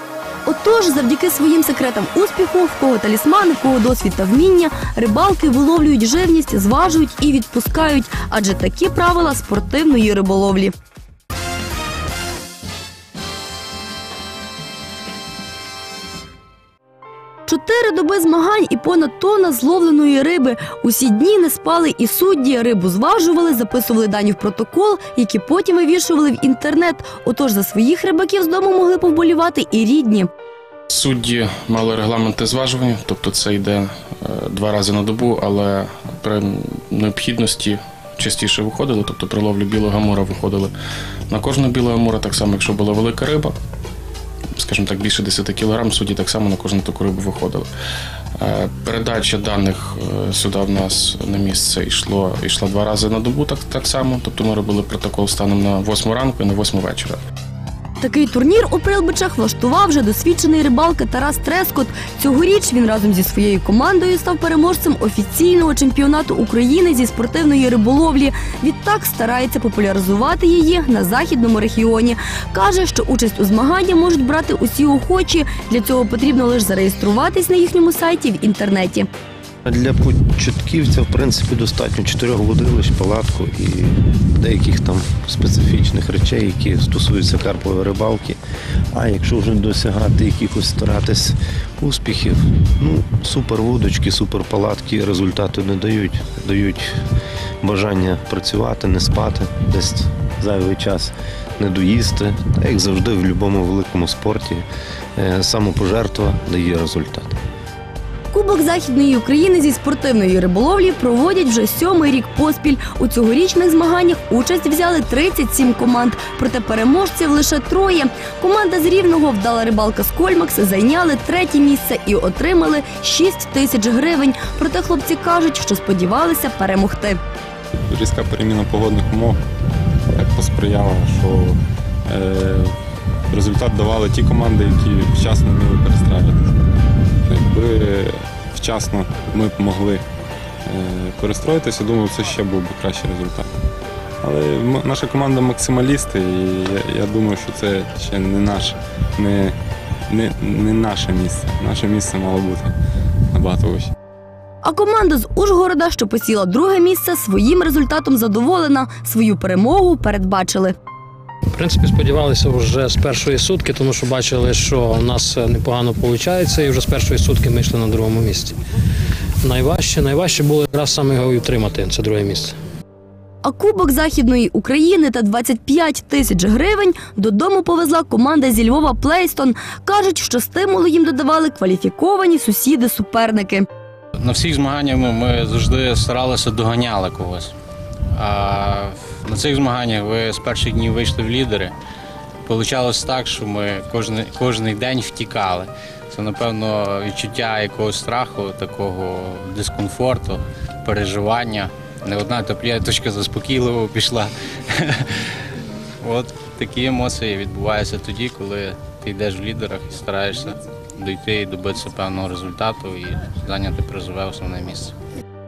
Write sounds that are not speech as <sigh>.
Отож, завдяки своїм секретам успіху, в кого талісмани, в кого досвід та вміння, рибалки виловлюють живність, зважують і відпускають, адже такі правила спортивної риболовлі. Чотири доби змагань і понад тонна зловленої риби. Усі дні не спали і судді. Рибу зважували, записували дані в протокол, які потім вивішували в інтернет. Отож за своїх рибаків з дому могли повболівати і рідні. Судді мали регламенти зважування, тобто це йде е, два рази на добу, але при необхідності частіше виходили, тобто при ловлі білого амура виходили на кожного білого амура, так само, якщо була велика риба, скажімо так, більше 10 кілограм, судді так само на кожну таку рибу виходили. Е, Передача даних е, сюди в нас на місце йшло, йшла два рази на добу, так, так само. Тобто ми робили протокол станом на 8 ранку і на 8 вечора. Такий турнір у Прилбичах влаштував вже досвідчений рибалка Тарас Трескот. Цьогоріч він разом зі своєю командою став переможцем офіційного чемпіонату України зі спортивної риболовлі. Відтак старається популяризувати її на західному регіоні. Каже, що участь у змаганні можуть брати усі охочі. Для цього потрібно лише зареєструватись на їхньому сайті в інтернеті. Для початківця, в принципі, достатньо чотирьох водилищ, палатку і деяких там специфічних речей, які стосуються карпової рибалки. А якщо вже досягати якихось старатись успіхів, ну, супер вудочки, супер палатки результату не дають. Дають бажання працювати, не спати, десь зайвий час не доїсти. Та як завжди в будь-якому великому спорті, е, самопожертва дає результат. Кубок Західної України зі спортивної риболовлі проводять вже сьомий рік поспіль. У цьогорічних змаганнях участь взяли 37 команд, проте переможців лише троє. Команда з Рівного вдала рибалка з Кольмакс зайняли третє місце і отримали 6 тисяч гривень. Проте хлопці кажуть, що сподівалися перемогти. різка переміна погодних умов так посприяла, що е, результат давали ті команди, які вчасно вміли перестраюватися. Якби вчасно ми б могли перестроїтися, думаю, це ще був би кращий результат. Але наша команда максималісти, і я, я думаю, що це ще не наш, не, не, не наше місце. Наше місце мало бути набагато вище. А команда з Ужгорода, що посіла друге місце, своїм результатом задоволена. Свою перемогу передбачили. В принципі, сподівалися вже з першої сутки, тому що бачили, що у нас непогано виходить, і вже з першої сутки ми йшли на другому місці. Найважче, найважче було якраз саме його і утримати, це друге місце. А Кубок Західної України та 25 тисяч гривень додому повезла команда зі Львова Плейстон. Кажуть, що стимулу їм додавали кваліфіковані сусіди-суперники. На всіх змаганнях ми, ми завжди старалися доганяли когось. А на цих змаганнях ви з перших днів вийшли в лідери. Получалось так, що ми кожен, кожен день втікали. Це, напевно, відчуття якогось страху, такого дискомфорту, переживання. Не одна таблеточка заспокійливо пішла. <laughs> От такі емоції відбуваються тоді, коли ти йдеш в лідерах і стараєшся дійти і добитися певного результату і зайняти призове основне місце.